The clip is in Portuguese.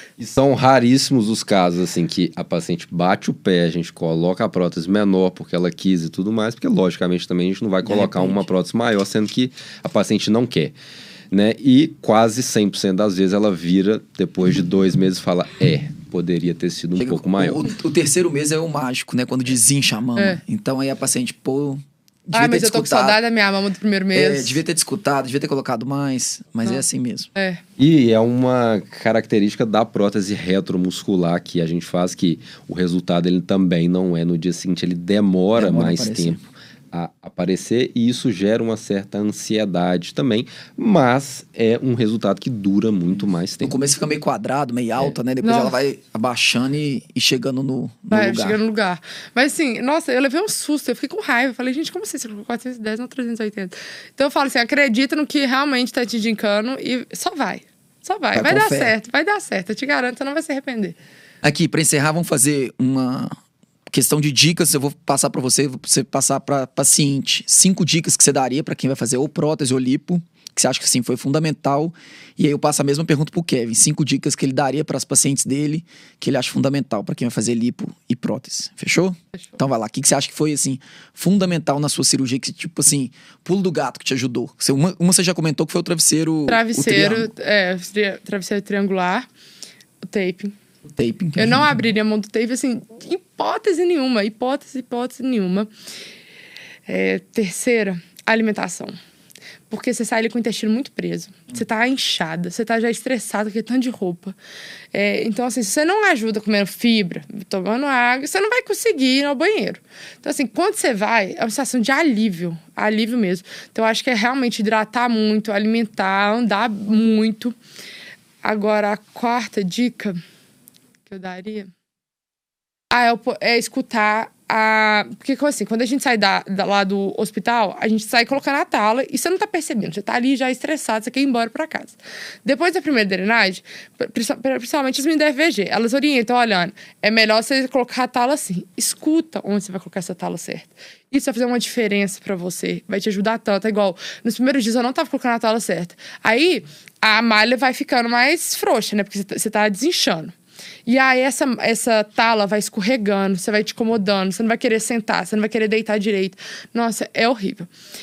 E são raríssimos os casos, assim, que a paciente bate o pé, a gente coloca a prótese menor porque ela quis e tudo mais, porque logicamente também a gente não vai colocar uma prótese maior, sendo que a paciente não quer. Né? E quase 100% das vezes ela vira, depois de dois meses, fala: é, poderia ter sido um Chega- pouco maior. O, o terceiro mês é o mágico, né? Quando desincha a mama. É. Então aí a paciente, pô. Devia Ah, mas eu tô com saudade da minha mama do primeiro É, mês. devia ter discutado, devia ter colocado mais, mas é assim mesmo. É. E é uma característica da prótese retromuscular que a gente faz que o resultado ele também não é no dia seguinte, ele demora, Demora mais tempo a aparecer e isso gera uma certa ansiedade também, mas é um resultado que dura muito mais No tempo. começo fica meio quadrado, meio alta, né? Depois Não. ela vai abaixando e, e chegando no, no Vai, lugar. chega no lugar. Mas assim, nossa, eu levei um susto, eu fiquei com raiva. Eu falei, gente, como assim? Você colocou 410 não 380? Então eu falo assim, acredita no que realmente tá te indicando e só vai. Só vai. Vai Vai, dar fé. certo, vai dar certo. Eu te garanto, você não vai se arrepender. Aqui, pra encerrar, vamos fazer uma questão de dicas. Eu vou passar pra você, vou você passar pra paciente. Cinco dicas que você daria pra quem vai fazer ou prótese ou lipo, que você acha que assim foi fundamental. E aí eu passo a mesma pergunta pro Kevin. Cinco dicas que ele daria para as pacientes dele, que ele acha fundamental pra quem vai fazer lipo e prótese. Fechou? Fechou. Então vai lá. O que que você acha que foi assim fundamental na sua cirurgia que tipo assim, pulo do gato que te ajudou? Você- Uma, uma você já comentou que foi o travesseiro, o Travesseiro, triângulo, é, travesseiro triangular, o taping. O taping. que Eu não abriria a mão do tape, assim, hipótese nenhuma. Hipótese, hipótese nenhuma. É, terceira, alimentação. Porque você sai ali com o intestino muito preso. Você tá inchada, você tá já estressada com tanto de roupa. É, então, assim, se você não ajuda comendo fibra, tomando água, você não vai conseguir ir ao banheiro. Então, assim, quando você vai, é uma sensação de alívio. Alívio mesmo. Então, eu acho que é realmente hidratar muito, alimentar, andar muito. Agora, a quarta dica eu daria ah, é, é escutar a. Porque, assim, quando a gente sai da, da- lá do hospital, a gente sai colocando a tala e você não tá percebendo. Você tá ali já estressado, você quer ir embora pra casa. Depois da primeira drenagem, pri- principalmente as meninas da FVG, elas orientam, olhando, é melhor você colocar a tala assim. Escuta onde você vai colocar essa tala certa. Isso vai fazer uma diferença pra você. Vai te ajudar tanto. É igual, nos primeiros dias eu não tava colocando a tala certa. Aí, a malha vai ficando mais frouxa, né? Porque você tá- você tá desinchando. E aí essa, essa tala vai escorregando, você vai te incomodando, você não vai querer sentar, você não vai querer deitar direito. Nossa, é horrível.